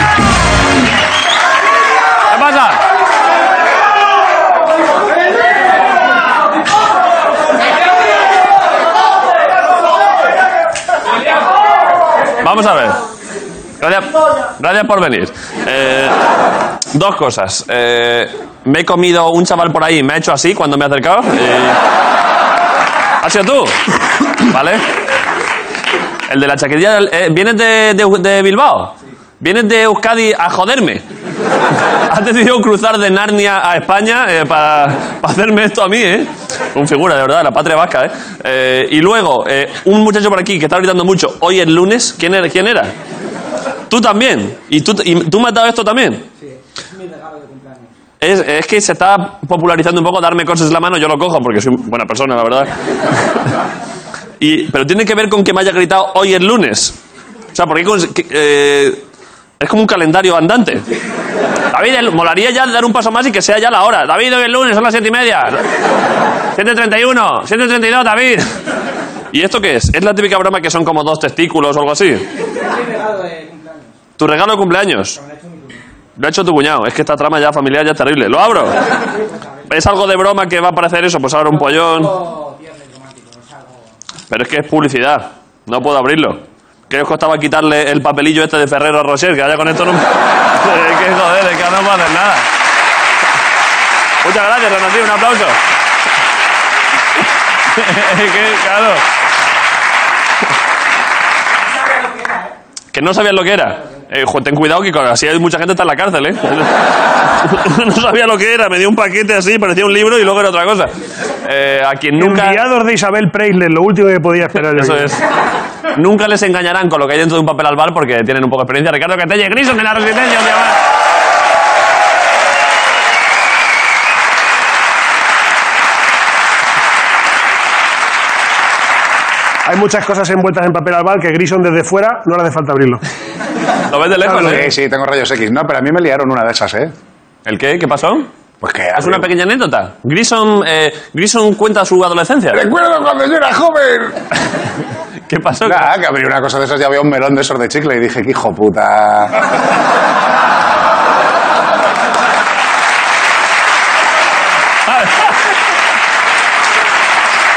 ¿Qué pasa? Vamos a ver. Gracias, gracias por venir. Eh, dos cosas. Eh, me he comido un chaval por ahí, me ha hecho así cuando me he acercado. Eh, ¿Has sido tú? ¿Vale? El de la chaquetilla. del- eh, ¿Vienes de, de- de Bilbao? ¿Vienes de Euskadi a joderme? Has decidido cruzar de Narnia a España eh, para, para hacerme esto a mí, ¿eh? Un figura, de verdad, la patria vasca, ¿eh? Eh, y luego, eh, un muchacho por aquí que está gritando mucho, hoy es lunes, ¿quién era? ¿Quién era? Tú también. ¿Y tú, y tú me has dado esto también? Es, es que se está popularizando un poco darme cosas en la mano, yo lo cojo porque soy buena persona, la verdad. Y- pero tiene que ver con que me haya gritado hoy es lunes. O sea, porque cons- que- eh, es como un calendario andante. David, el- molaría ya dar un paso más y que sea ya la hora. David, hoy es lunes, son las siete y media. 7.31, 7.32, David. ¿Y esto qué es? ¿Es la típica broma que son como dos testículos o algo así? ¿Tu regalo de cumpleaños? Lo ha hecho tu cuñado. Es que esta trama ya familiar ya es terrible. ¡Lo abro! ¿Es algo de broma que va a parecer eso? Pues ahora un pollón. Pero es que es publicidad. No puedo abrirlo. ¿Qué os costaba quitarle el papelillo este de Ferrero Rocher? Que vaya con esto no... es que joder, es que ahora no puedo hacer nada. Muchas gracias, Renatí. Un aplauso. es que, claro... Que no sabías lo que era. Eh, jo, ten cuidado que con- así hay mucha gente que está en la cárcel, ¿eh? no sabía lo que era, me dio un paquete así, parecía un libro y luego era otra cosa. Eh, a quien nunca... Enviados de Isabel Preisler, lo último que podía esperar. yo Eso creo. es. Nunca les engañarán con lo que hay dentro de un papel al bar porque tienen un poco de experiencia. Ricardo Catella y Grison de la Resistencia, un día más. Hay muchas cosas envueltas en papel albal que Grison desde fuera no le hace falta abrirlo. Lo ves de lejos, Sí, ¿eh? sí, tengo rayos X. No, pero a mí me liaron una de esas, ¿eh? ¿El qué? ¿Qué pasó? Pues que... Haz una pequeña anécdota. Grison, eh, Grison cuenta su adolescencia. Recuerdo cuando yo era joven. ¿Qué pasó? Nada, que abrí una cosa de esas y había un melón de esos de chicle y dije, "Qué hijo Ah, puta.